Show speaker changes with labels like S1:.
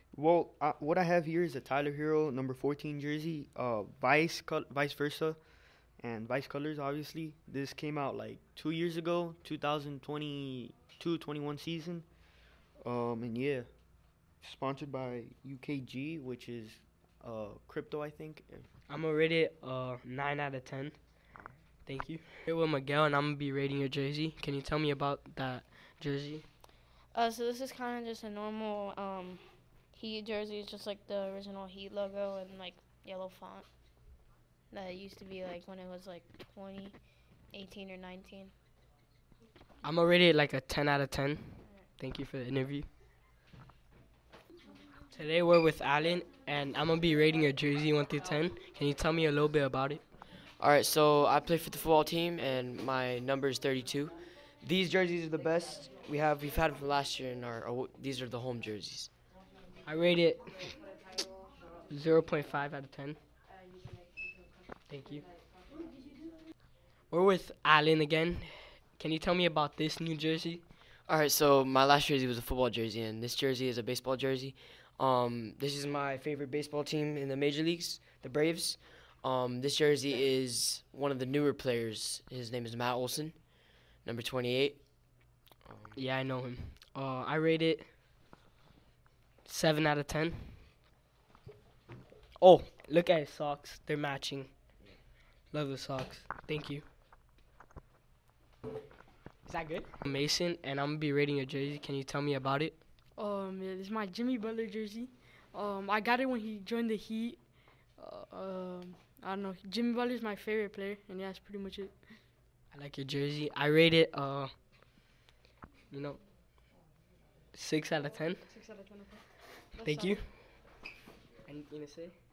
S1: Well, uh, what I have here is a Tyler Herro number 14 jersey, uh, vice col- vice versa, and vice colors. Obviously, this came out like two years ago, 2022-21 season. Um, and yeah, sponsored by UKG, which is uh crypto, I think.
S2: I'm it uh nine out of ten. Thank you. Here with Miguel, and I'm gonna be rating your jersey. Can you tell me about that jersey?
S3: Uh, so this is kind of just a normal um, Heat jersey. It's just like the original Heat logo and like yellow font that it used to be like when it was like 20, 18 or 19.
S2: I'm gonna rate it like a 10 out of 10. Thank you for the interview. Today we're with Alan, and I'm gonna be rating your jersey 1 through 10. Can you tell me a little bit about it?
S4: All right, so I play for the football team, and my number is 32. These jerseys are the best we have. We've had them from last year, and our, our these are the home jerseys.
S2: I rate it 0.5 out of 10. Thank you. We're with Alan again. Can you tell me about this new jersey?
S4: All right, so my last jersey was a football jersey, and this jersey is a baseball jersey. Um, this is my favorite baseball team in the major leagues, the Braves. Um, this jersey is one of the newer players. His name is Matt Olson, number 28. Um,
S2: Yeah, I know him. Uh, I rate it 7 out of 10. Oh, look at his socks. They're matching. Love the socks. Thank you. Is that good? Mason, and I'm going to be rating your jersey. Can you tell me about it?
S5: Um, yeah, this is my Jimmy Butler jersey. Um, I got it when he joined the Heat. Uh, um, I don't know. Jimmy Butler is my favorite player, and yeah, that's pretty much it.
S2: I like your jersey. I rate it, uh, you know, 6 out of 10.
S5: Six out of ten.
S2: Thank you. Anything to say?